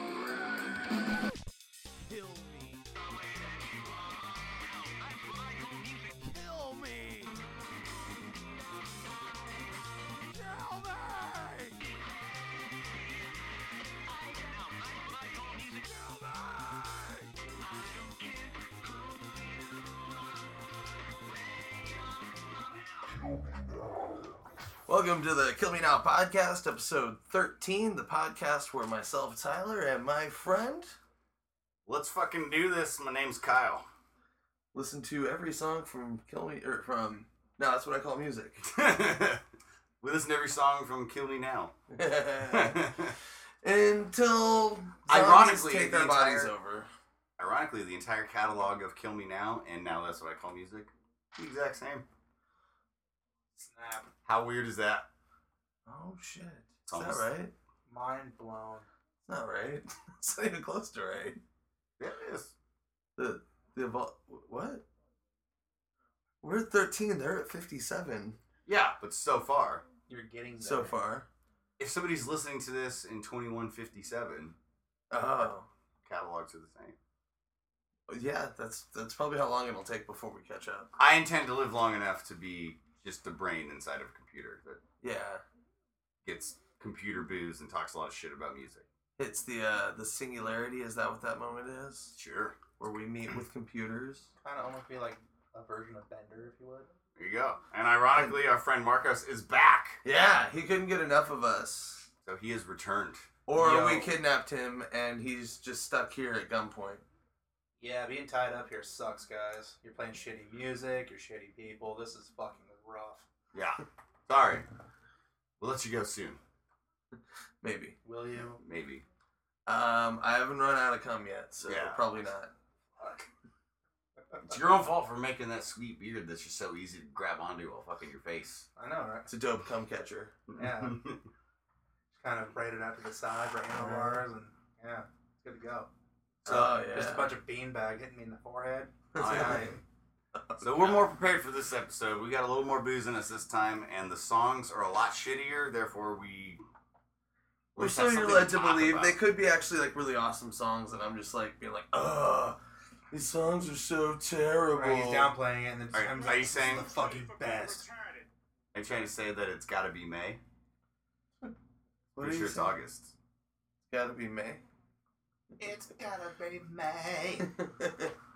Welcome to the Kill Me Now podcast, episode 13, the podcast where myself, Tyler, and my friend Let's fucking do this. My name's Kyle. listen to every song from Kill Me, or from, no, that's what I call music. we listen to every song from Kill Me Now. Until zombies Ironically, take the their bodies entire- over. Ironically, the entire catalog of Kill Me Now and Now That's What I Call Music, the exact same. Snap. How weird is that? Oh, shit. Is that almost- right? Mind blown. Not right. it's not even close to right. Yeah, it is. The, the, evol- what? We're at 13, they're at 57 Yeah, but so far, You're getting there. so far. if somebody's listening to this in 2157, Oh. catalogs are the same. Yeah, that's that's probably how long it'll take before we catch up. I intend to live long enough to be just the brain inside of a computer that Yeah. gets computer booze and talks a lot of shit about music. It's the uh, the singularity. Is that what that moment is? Sure. Where we meet with computers. Kind of almost be like a version of Bender, if you would. There you go. And ironically, our friend Marcos is back. Yeah, he couldn't get enough of us, So he has returned. or Yo. we kidnapped him and he's just stuck here at gunpoint. Yeah, being tied up here sucks, guys. You're playing shitty music. You're shitty people. This is fucking rough. Yeah. Sorry. We'll let you go soon. Maybe. Will you? Maybe. Um, I haven't run out of cum yet, so Yeah. probably not. Fuck. It's your own fault for making that sweet beard that's just so easy to grab onto while fucking your face. I know, right? It's a dope cum catcher. Yeah. Just kind of braided out to the side, right on the bars, and yeah, it's good to go. oh yeah. Just a bunch of beanbag hitting me in the forehead. Oh, yeah. so we're more prepared for this episode. We got a little more booze in us this time, and the songs are a lot shittier. Therefore, we. We're have so you're something led to talk believe about. they could be actually like really awesome songs, and I'm just like being like, ugh, these songs are so terrible. Right, he's downplaying it, and then just, Are- I'm are like, you "This is saying- the fucking best? Are you trying to say that it's got to be May? What Pretty are you sure it's saying? August. Gotta be May. It's gotta be May.